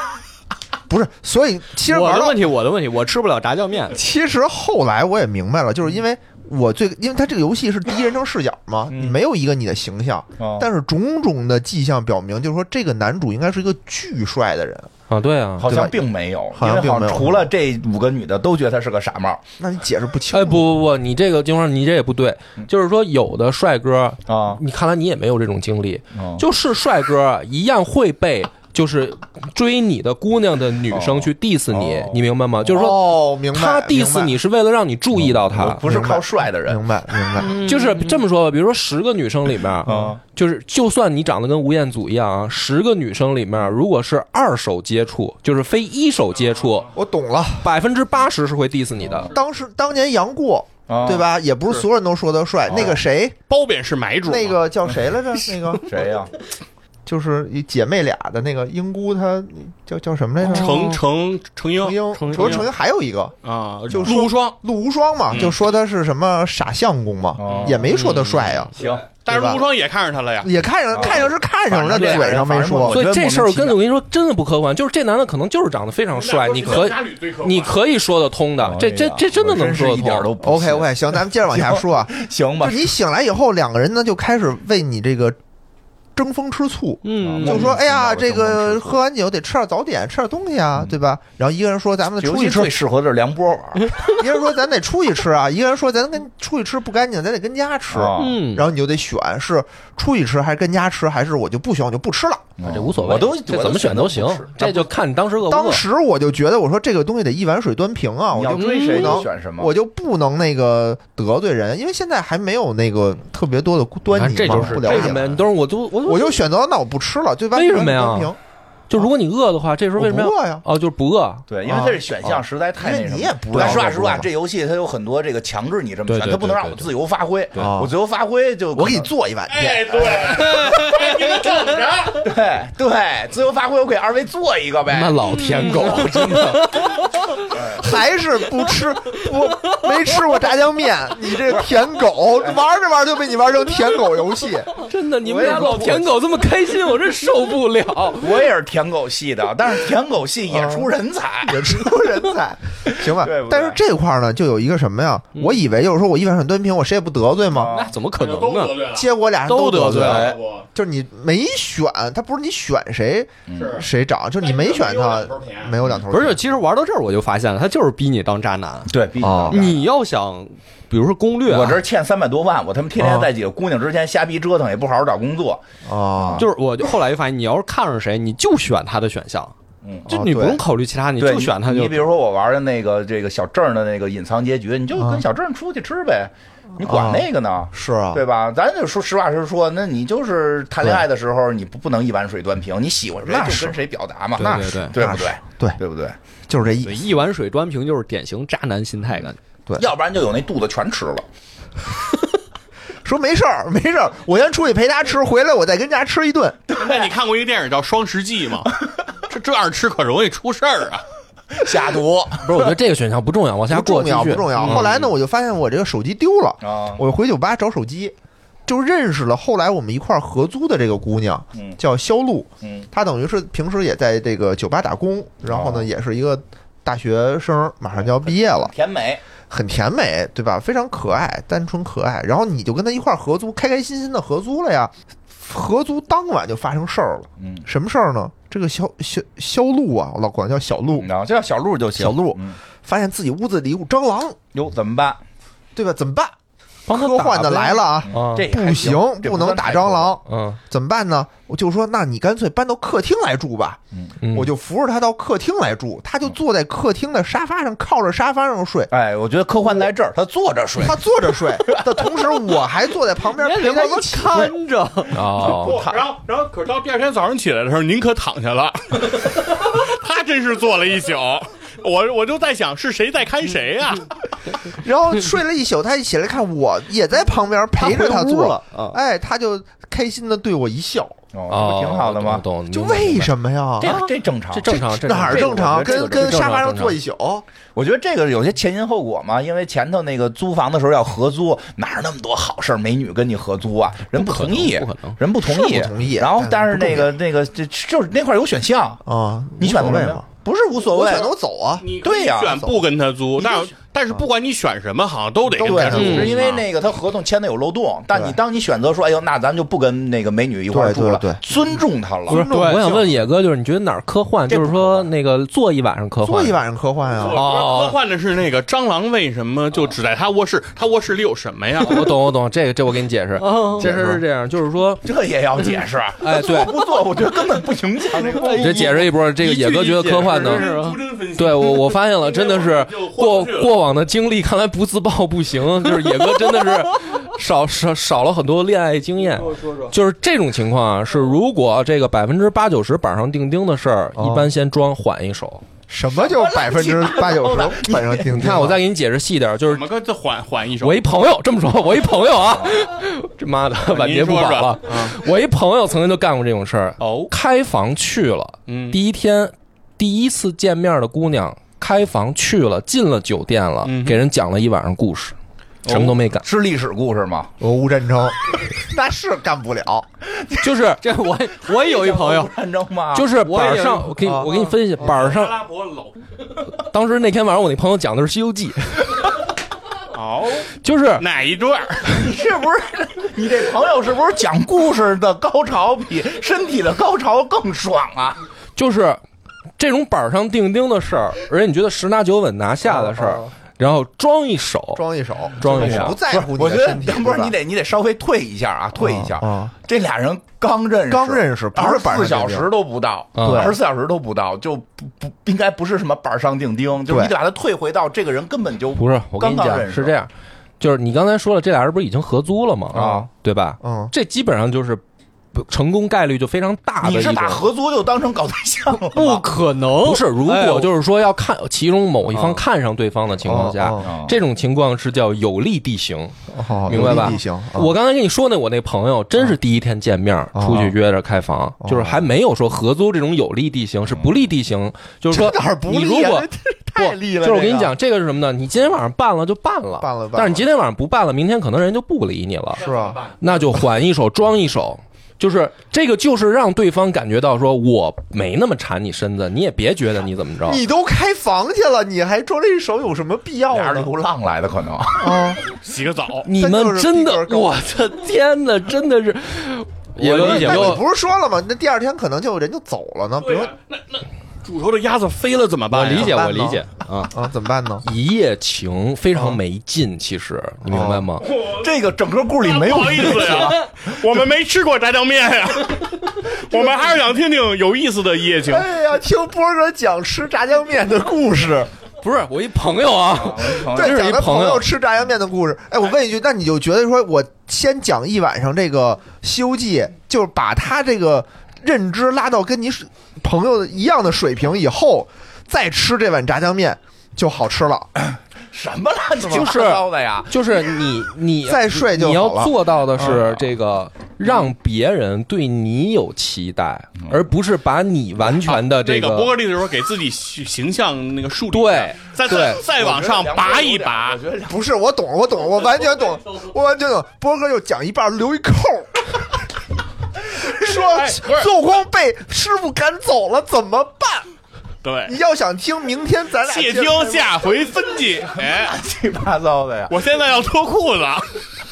不是，所以其实我玩的到问题，我的问题，我吃不了炸酱面。其实后来我也明白了，就是因为我最，因为它这个游戏是第一人称视角嘛，嗯你没有一个你的形象，哦但是种种的迹象表明，就是说这个男主应该是一个巨帅的人。啊，对啊，好对吧像并没有，好因像为并好没像有除了这五个女的都觉得他是个傻帽那你解释不清。哎，不，不不，你这个金花，你这也不对。嗯就是说，有的帅哥，啊，你看来你也没有这种经历，嗯就是帅哥一样会被就是追你的姑娘的女生去 diss 你哦，你明白吗？就是说，哦，明白，明他白 diss 你，是为了让你注意到他。不是靠帅的人嗯明嗯白明白。就是这么说吧，比如说十个女生里面，啊，就是就算你长得跟吴彦祖一样啊，十个女生里面，如果是二手接触，就是非一手接触，我懂了，百分之八十是会 diss 你的。当时当年杨过，啊对？吧？也不是所有人都说他帅。那个谁，褒贬是买主嘛，那个叫谁来嗯着？那个谁呀？就是一姐妹俩的那个英姑，她叫叫什么来啊着？程程程英程英，程除了程英还有一个啊，就说陆无双。陆无双嘛，就说他是什么傻相公嘛嗯哦，也没说他帅呀，行，但是对吧陆无双也看上他了呀，也看上看上是看上嗯哦反正了，但这嘴上没我说。所觉以得哦这事儿跟莫我跟你说真的不科幻，就是这男的可能就是长得非常帅，你可以你可以说得通哦的，这哎这这哎真的能说说一得点儿通。都不 OK OK，行，咱们接着往下说啊。行吧就？你醒来以后，两个人呢就开始为你这个争风吃醋，啊嗯就说：“哎呀，这个嗯喝完酒得吃点早点，吃点东西啊，对吧？”然后一个人说：“咱们尤出其去吃最。适合的是梁波玩，”一个人说：“咱得出去吃啊。”一个人说：“咱跟出去吃不干净，咱得跟家吃。啊嗯，然后你就得选是出去吃还是跟家吃，还是我就不选，我就不吃了。啊这无所嗯谓，我都这怎么选都行，这就看你当时饿不饿当。时我就觉得，我说这个东西得一碗水端平啊，你我要就不嗯追谁能你选什么？我就不能那个得罪人，因为现在还没有那个特别多的端倪你看这嘛，就是不了为解什么呀？你都是我都我我就选择那我不吃了，对吧？为什么呀端平就如果你饿的话，这时候为什么我要不饿呀哦，就是不饿。对，因为它这选项实在太那啊因什为么。你也不知道但实话实我话，不知道这游戏它有很多这个强制你这么对选，对它不能对让我对对自由发挥。对我自由发挥就啊我给你可能做一碗面，哎，对，哎你们等着， 对对自由发挥，我给二位做一个呗那。老舔狗，真的，还是不吃不没吃过炸酱面，你这舔狗玩着玩着就被你玩成舔狗游戏。真的，你们俩老舔狗这么开心，我真受不了。我也是舔狗系的，但是舔狗系也出人才，啊也出人才，行吧对不对？但是这块儿呢，就有一个什么呀？我以为就是说我一碗水端平，我谁也不得罪嘛。啊那 怎么可能 呢？呢结果俩人都得得罪罪了，了我就是你没选，他不是你选谁是谁长，就是你没选他，没有两头不是，其实玩到这儿我就发现了，他就是逼你当渣男。 对，必须哦的你要想，比如说攻略啊，我这儿欠三百多万，我他妈天哦天在几个姑娘之间瞎逼折腾，也不好好找工作。啊，就是我就后来就发现，你要是看上谁，你就选他的选项，嗯就你不用考虑其他，你对就选他就你比如说我玩的那个这个小郑的那个隐藏结局，你就嗯跟小郑出去吃呗，你哦管那个呢？是啊，对吧？咱就说实话实说，那你就是谈恋爱的时候，你不不能一碗水端平，你喜欢谁那就是跟谁表达嘛，对那对是对对那不是对？对对不对？就是这意 对思。一碗水端平，就是典型渣男心态感觉。对 要不然就有那肚子全吃了。说没事儿，没事儿，我先出去陪他吃，回来我再跟家吃一顿。那你看过一个电影叫《双十记》 吗？这这样吃可容易出事儿啊！下毒 不是，我觉得这个选项不重要，往下不过重继要，续不重要。后来呢，我就发现我这个手机丢了，嗯啊！我就回酒吧找手机，就认识了后来我们一块儿合租的这个姑娘，嗯叫肖露，嗯她等于是平时也在这个酒吧打工，然后哦嗯呢也是一个大学生，马上就要毕业了，甜美，很甜美，对吧？非常可爱，单纯可爱。然后你就跟她一块儿合租，开开心心的合租了呀。合租当晚就发生事儿了，嗯，什么事儿呢？这个肖肖肖露啊，我老管她叫小露，然后就叫小鹿就行。小鹿嗯发现自己屋子里有蟑螂，哟，怎么办？嗯对吧？怎么办？帮他科幻的来了啊！啊，这也哎还不行，这不能算打太蟑多了。螂，嗯，怎么办呢？我就说，那你干脆搬到客厅来住吧。嗯我就扶着他到客厅来住，他就坐在客厅的沙发上，靠着沙发上睡，哎，我觉得科幻在这儿，他坐着睡，他坐着睡的同时，我还坐在旁边陪他一起 睡。看着， 哦，不然后，然后可是到第二天早上起来的时候，您可躺下 了，他真是坐了一宿。我我就在想，是谁在看谁啊呀、然后睡了一宿，他一起来看，我也在旁边陪着他回屋坐了啊哎，他就开心的对我一笑，哦，哦不挺好的吗？懂，懂就明白明为白什么呀？这这正常，这正常，这哪儿这正常？这跟个跟正常沙发上正常坐一宿，我觉得这个有些前因后果嘛，因为前头那个租房的时候要合租，哪有那么多好事儿美女跟你合租啊？人不可同意能不可能，人不同意，是不同意然后但但是是那个那个，这就是那块儿有选项，啊，你选的无所什谓么嘛？？不是无所我谓，选择我走啊，你对呀嗯你选不跟他你租，就但是但是不管你选什么，好像都得跟都他得租，只嗯是因为那个他合同签的有漏洞，但你当你选择说，哎呦，那咱就不跟那个美女一块儿住了，对对对尊重她了，不是，我想问野哥，就是你觉得哪儿科幻？这不就是说那个坐一晚上科幻，坐一晚上科幻啊我。哦科幻的是那个蟑螂为什么就只在他卧室？他卧室里有什么 呀？我懂，我懂，这个这我给你解释，这事儿是这样，就是说，这也要解释。哎，对，不做，我觉得根本不影响这个。，你这解释一波，这个野哥觉得科幻一句一解释呢？是吧真分析对我，我发现了，真的是就豁过出去了过往的经历，看来不自曝不行。就是野哥真的是少少少了很多恋爱经验。就是这种情况啊，是如果这个百分之八九十板上钉钉的事儿，哦一般先装缓一手。什么就百分之八九十板上钉钉？你看，我再给你解释细点儿，就是怎么个再缓缓一手？我一朋友这么说，我一朋友啊， 这妈 的晚节不保您了嗯说。啊我一朋友曾经就干过这种事儿，哦，开房去了，嗯第一天第一次见面的姑娘开房去了，进了酒店了，嗯给人讲了一晚上故事，什么都没干是历史故事吗？俄乌战争，那是干不了。 就是这 我我也有一朋友，战争吗？ 就是我也板上，有我给你啊我给你分析，板上拉伯搂当时那天晚上我那朋友讲的是《西游记》，哦， 就是哪一段儿？你是不是你这朋友是不是讲故事的高潮比身体的高潮更爽啊？就是这种板上钉钉的事儿，而且你觉得十拿九稳拿下的事儿哦哦，然后装一手， 装一手，装一手我不在乎你我觉的得身体，不是吧你得你得稍微退一下啊，退一下。啊这俩人刚认识，刚认识不二是十板四上钉钉小时都不到，嗯对二十四小时都不到，就不不应该不是什么板上钉钉，就是对你得把他退回到这个人根本就不是，我跟你刚刚讲认识是这样，就是你刚才说了，这俩人不是已经合租了吗？啊，对吧？嗯这基本上就是不成功概率就非常大的你一是种。把合租就当成搞对象了吗？ 不可能，不是，如哎果我就是说要看其中某一啊方看上对方的情况下哦，哦这种情况是叫有利地形。哦啊明白吧有利地形，啊我刚才跟你说那我那朋友，真是第一天见面啊出去约着开房，就是还没有说合租这种有利地形，是不利地形，就是说这哪儿不你利啊如果这不太利了就是我这跟你个讲，这个是什么呢？你今天晚上办了就办了，办了办但是你了今天晚上不办了，明天可能人就不理你了，是吧？那就缓一手，装一手。就是这个，就是让对方感觉到说我没那么缠你身子，你也别觉得你怎么着。你都开房去了，你还装这一手有什么必要俩人呢？流浪来的可能。啊，洗个澡，你们真的这就是逼格，高我的天哪，真的是，也那有你也有，不是说了吗？那第二天可能就人就走了呢，比对如呀那那煮熟的鸭子飞了怎么我办呀？理解，怎么办我理呢解啊。啊，怎么办呢？ 一夜情非啊常没劲，其实你明白吗？ 这个整个故事里没有啊不好意思啊呀、 我们没吃过炸酱面呀、我们还是想听听有意思的一夜情。哎呀，听波哥讲吃炸酱面的故事，不是，我一朋友啊，对，这是讲一他朋朋友友吃炸酱面的故事。哎，我问一句，那你就觉得说我先讲一晚上这个《西游记》，就是把他这个认知拉到跟你水朋友一样的水平以后，再吃这碗炸酱面就好吃了。哎什么乱七 就八是糟的呀？就是你你 再睡就你好要了嗯做到的是这个让别人对你有期待，嗯而不是把你完全啊的这那个。伯格利的时候给自己形形象那个树立，对再再对再往上拔一拔我，觉得两不是，我懂，我懂，我完全懂，我完全懂。波哥就讲一半留一扣， 哎说孙悟空被师傅赶走了怎么办？你对，要想听，明天咱俩且接着听下回分解。哎，七八糟的呀，我现在要脱裤子，